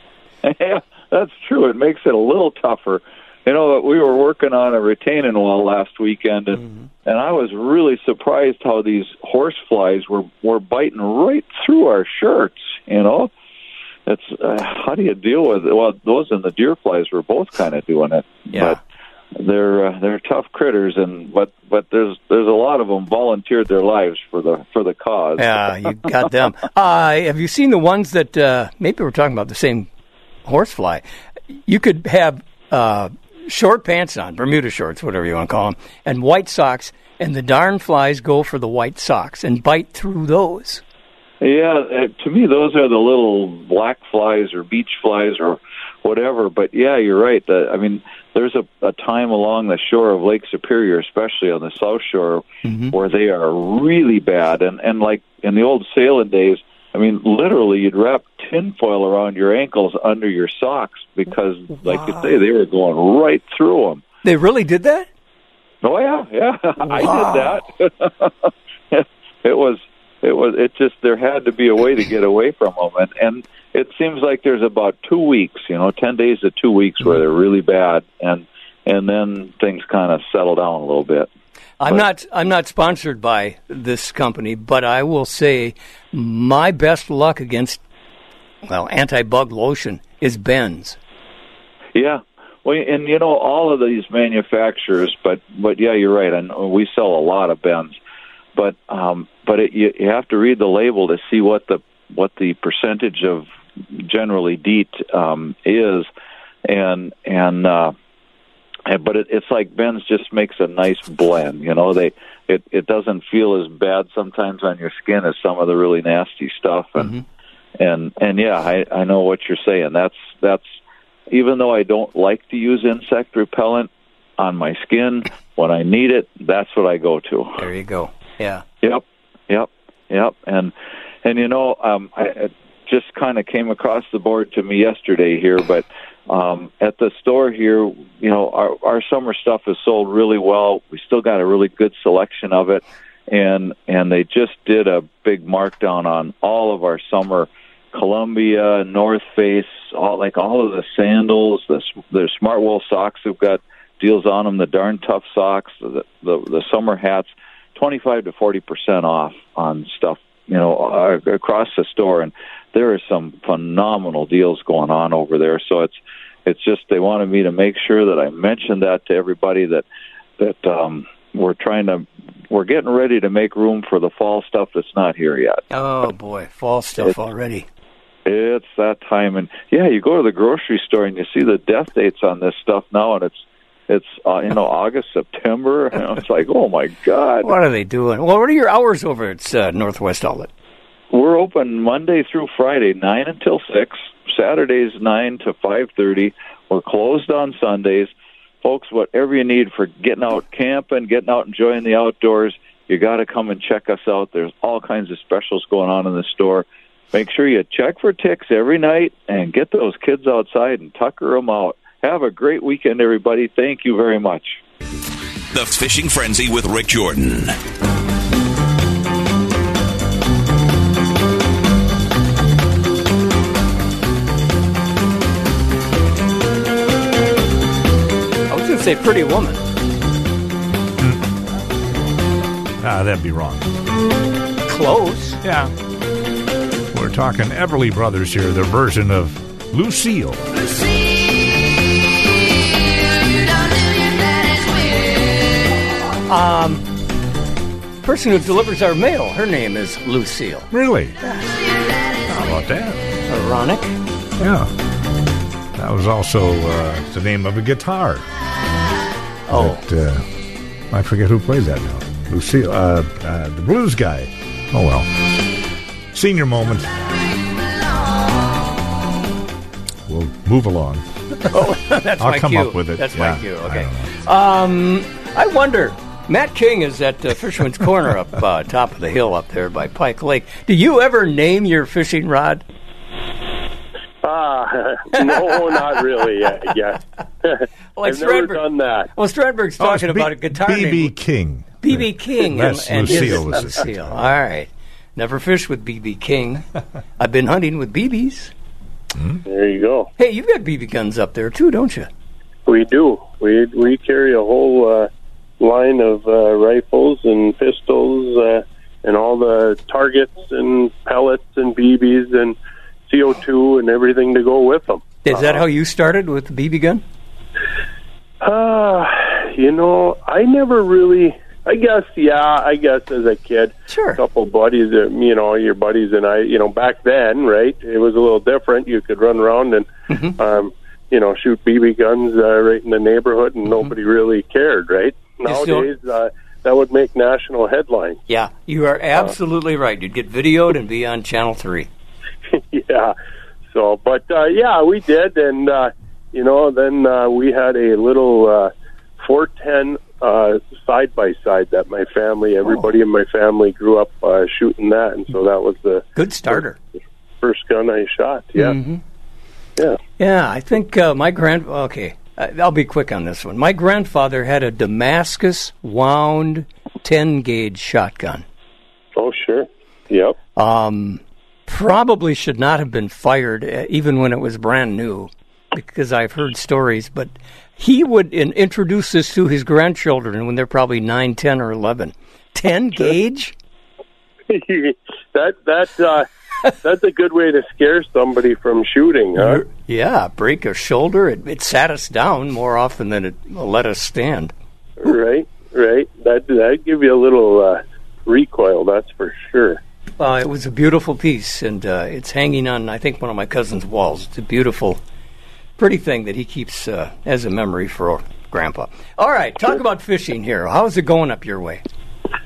yeah, that's true. It makes it a little tougher. You know, we were working on a retaining wall last weekend, and Mm-hmm. and I was really surprised how these horse flies were were biting right through our shirts. You know, it's uh, how do you deal with it? Well, those and the deer flies were both kind of doing it. Yeah. But they're uh, they're tough critters, and but but there's there's a lot of them volunteered their lives for the for the cause. Yeah, you got them. Uh, have you seen the ones that uh, maybe we're talking about the same horsefly? You could have uh, short pants on, Bermuda shorts, whatever you want to call them, and white socks, and the darn flies go for the white socks and bite through those. Yeah, uh, to me, those are the little black flies or beach flies or whatever. But yeah, you're right. The, I mean, there's a, a time along the shore of Lake Superior, especially on the south shore, where they are really bad. And and like in the old sailing days, I mean, literally, you'd wrap tinfoil around your ankles under your socks because, like you say, they were going right through them. They really did that? Oh yeah, yeah, I did that. it was, it was, it just there had to be a way to get away from them, and and it seems like there's about two weeks, you know, ten days to two weeks where they're really bad, and and then things kind of settle down a little bit. I'm not. I'm not sponsored by this company, but I will say my best luck against well anti-bug lotion is Ben's. Yeah. Well, and you know all of these manufacturers, but but yeah, you're right. And we sell a lot of Ben's, but um, but it, you, you have to read the label to see what the what the percentage of generally DEET um, is, and and uh, and- but it, it's like Ben's just makes a nice blend. You know, they it it doesn't feel as bad sometimes on your skin as some of the really nasty stuff, and and and yeah, I I know what you're saying. That's that's even though I don't like to use insect repellent on my skin when I need it, that's what I go to. There you go. Yeah. Yep, yep, yep. And and you know, um, I it just kind of came across the board to me yesterday here, but um, at the store here, you know, our our summer stuff is sold really well. We still got a really good selection of it, and and they just did a big markdown on all of our summer Columbia, North Face, all like all of the sandals, the the Smart Wool socks have got deals on them. The darn tough socks, the the, the summer hats, twenty five to forty percent off on stuff. You know, across the store, and there are some phenomenal deals going on over there. So it's it's just they wanted me to make sure that I mentioned that to everybody that that um, we're trying to we're getting ready to make room for the fall stuff that's not here yet. Oh boy, fall stuff already. It's that time, and yeah, you go to the grocery store and you see the death dates on this stuff now, and it's it's uh, you know August, September, and it's like, oh my god. What are they doing? Well, what are your hours over at uh, Northwest Outlet? We're open Monday through Friday, nine until six. Saturdays nine to five thirty. We're closed on Sundays, folks. Whatever you need for getting out camping, getting out enjoying the outdoors, you got to come and check us out. There's all kinds of specials going on in the store. Make sure you check for ticks every night and get those kids outside and tucker them out. Have a great weekend, everybody. Thank you very much. The Fishing Frenzy with Rick Jordan. I was going to say Pretty Woman. Ah, that'd be wrong. Close. Yeah. We're talking Everly Brothers here, their version of Lucille. Um, person who delivers our mail, her name is Lucille. Really? How about that? Ironic. Yeah. That was also uh, the name of a guitar. Oh. That, uh, I forget who played that now. Lucille, uh, uh, the blues guy. Oh well. Senior moment. We'll move along. Oh, that's I'll my come cue. up with it. That's Yeah, my cue. Okay. don't. Um, I wonder. Matt King is at uh, Fisherman's Corner up uh, top of the hill up there by Pike Lake. Do you ever name your fishing rod? Ah, no, not really. I guess. Well, I've never done that. Well, Strandberg's Oh, talking B- about a guitar BB King. BB King. and- That's and, his- Lucille was it. Lucille. All right. Never fished with BB King. I've been hunting with BBs. There you go. Hey, you've got BB guns up there too, don't you? We do. We we carry a whole uh, line of uh, rifles and pistols uh, and all the targets and pellets and BBs and CO2 and everything to go with them. Is that how you started with the BB gun? Uh, you know, I never really. I guess, yeah. I guess as a kid, sure. A couple buddies, uh, you know, your buddies and I, you know, back then, right? It was a little different. You could run around and, Mm-hmm. um, you know, shoot BB guns uh, right in the neighborhood, and nobody really cared, right? Mm-hmm. You still- Nowadays, uh, that would make national headlines. Yeah, you are absolutely right. You'd get videoed and be on Channel Three. yeah. So, but uh, yeah, we did, and uh, you know, then uh, we had a little uh, 410 uh, side by side that my family, everybody in my family, grew up uh, shooting that, and so that was the Good starter. first gun I shot. Yeah, Mhm. yeah. Yeah, I think uh, my grand. Okay, uh, I'll be quick on this one. My grandfather had a Damascus wound 10 gauge shotgun. Oh, sure. Yep. Um, probably should not have been fired uh, even when it was brand new, because I've heard stories. But he would in, introduce this to his grandchildren when they're probably nine, ten, or eleven. Ten gauge. that that uh, that's a good way to scare somebody from shooting, huh? Yeah, break a shoulder. It, it sat us down more often than it let us stand. right, right. That that give you a little uh, recoil. That's for sure. Uh, it was a beautiful piece, and uh, it's hanging on, I think, one of my cousin's walls. It's a beautiful, pretty thing that he keeps uh, as a memory for Grandpa. All right, talk about fishing here. How's it going up your way?